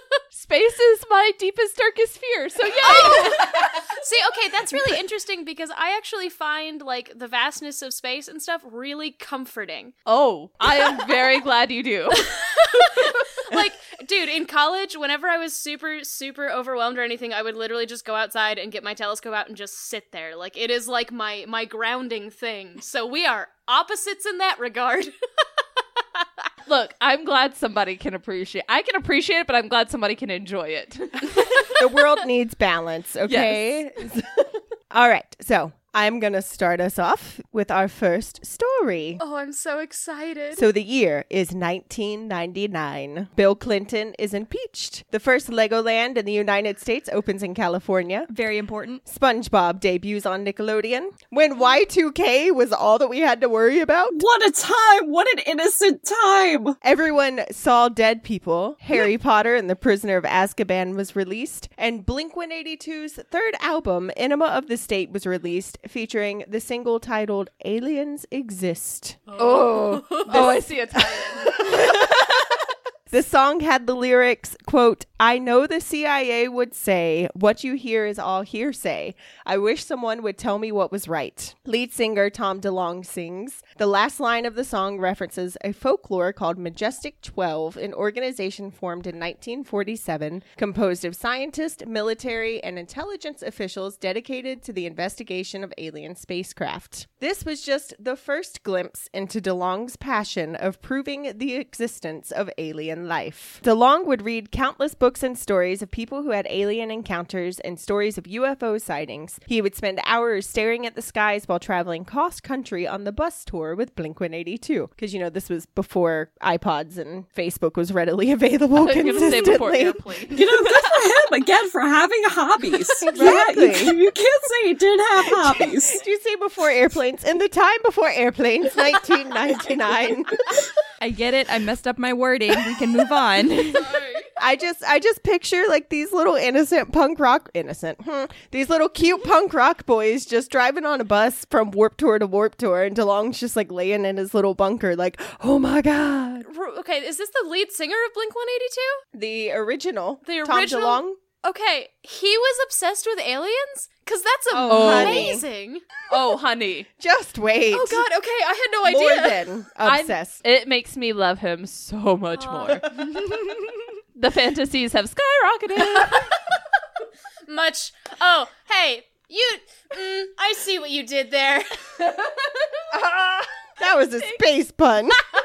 Space is my deepest, darkest fear. So yeah. See, okay, that's really interesting because I actually find like the vastness of space and stuff really comforting. Oh, I am very glad you do. Like, dude, in college, whenever I was super, super overwhelmed or anything, I would literally just go outside and get my telescope out and just sit there. Like, it is like my my grounding thing. So we are opposites in that regard. Look, I'm glad somebody can appreciate. I can appreciate it, but I'm glad somebody can enjoy it. The world needs balance, okay? All right, so I'm going to start us off with our first story. Oh, I'm so excited. So the year is 1999. Bill Clinton is impeached. The first Legoland in the United States opens in California. Very important. SpongeBob debuts on Nickelodeon. When Y2K was all that we had to worry about. What a time! What an innocent time! Everyone saw dead people. Harry Potter and the Prisoner of Azkaban was released, and Blink 182's third album, Enema of the State, was released, featuring the single titled Aliens Exist. Oh, oh, I see a tie-in. The song had the lyrics, quote, I know the CIA would say, what you hear is all hearsay. I wish someone would tell me what was right. Lead singer Tom DeLonge sings. The last line of the song references a folklore called Majestic 12, an organization formed in 1947, composed of scientists, military, and intelligence officials dedicated to the investigation of alien spacecraft. This was just the first glimpse into DeLong's passion of proving the existence of alien life. DeLong would read countless books and stories of people who had alien encounters and stories of UFO sightings. He would spend hours staring at the skies while traveling cross country on the bus tour with Blink 182. Because, you know, this was before iPods and Facebook was readily available I'm going to say before consistently. airplane. You know, good for him again for having hobbies. Yeah, you, Exactly. you can't say he didn't have hobbies. Did you say before airplanes? In the time before airplanes, 1999. I get it. I messed up my wording. We can move on. I just I just picture like these little innocent punk rock innocent hmm, these little cute punk rock boys just driving on a bus from warp tour to warp tour and DeLong's just like laying in his little bunker like oh my god R- okay, is this the lead singer of Blink 182? the original The Tom original- DeLong Okay, he was obsessed with aliens? Because that's Oh, honey. amazing. Oh, honey. just wait Oh, God, okay, I had no more idea. than obsessed It makes me love him so much more. the fantasies have skyrocketed. Much. Oh, hey, you. Mm, I see what you did there. that was a space pun